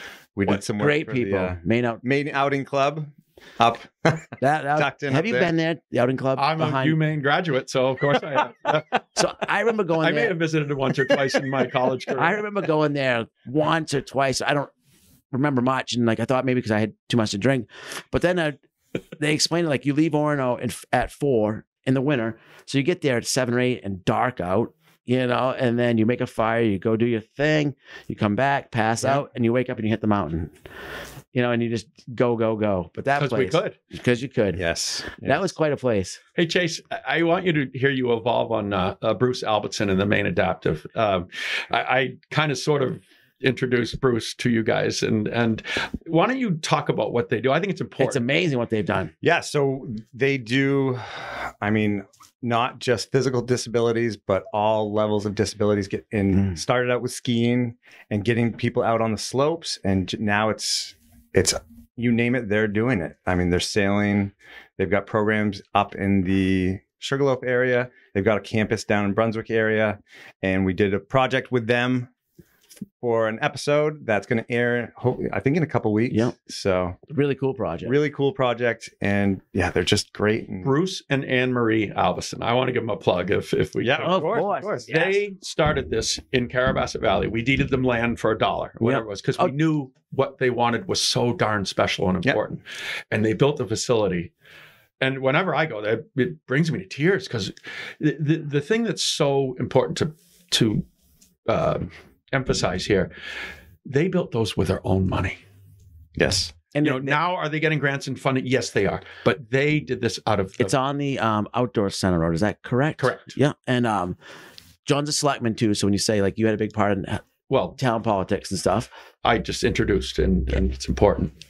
We did some work great people. the uh, Maine out. Maine outing club up. That, that tucked in have up you there. been there? The outing club I'm a behind. UMaine graduate, so of course I have. So I remember going I may have visited it once or twice in my college career. I remember going there once or twice. I don't remember much, and like I thought maybe because I had too much to drink. But then uh, they explained it like you leave Orono in, at four in the winter, so you get there at seven or eight and dark out, you know, and then you make a fire, you go do your thing, you come back, pass Yeah. out, and you wake up and you hit the mountain, you know, and you just go go go. But that because we could. because you could, Yes. that was quite a place. Hey Chase, I- I want you to hear you evolve on uh, uh, Bruce Albertson and the Maine adaptive. Um, I, I kind of sort of introduced Bruce to you guys, and and why don't you talk about what they do? I think it's important. It's amazing what they've done. Yeah, so they do, I mean, not just physical disabilities, but all levels of disabilities get in. Mm. Started out with skiing and getting people out on the slopes, and now it's it's you name it, they're doing it. I mean, they're sailing. They've got programs up in the Sugarloaf area. They've got a campus down in Brunswick area, and we did a project with them for an episode that's going to air. Hopefully, I think in a couple weeks. Yep. So Really cool project. really cool project and yeah they're just great and Bruce and Anne Marie Alberson. I want to give them a plug if if we Yeah, can. of course, of course. course. Yes. They started this in Carrabassett Valley. We deeded them land for a dollar, whatever Yep. it was, because Oh. we knew what they wanted was so darn special and Yep. important. And they built the facility. And whenever I go there, it brings me to tears because the, the, the thing that's so important to to uh, emphasize here, they built those with their own money. yes and You know, they- now are they getting grants and funding? Yes, they are. But they did this out of the, It's on the um, outdoor center road. Is that correct? Correct. Yeah. And um, John's a selectman too. So when you say like you had a big part in uh, well, town politics and stuff, I just introduced and, and it's important.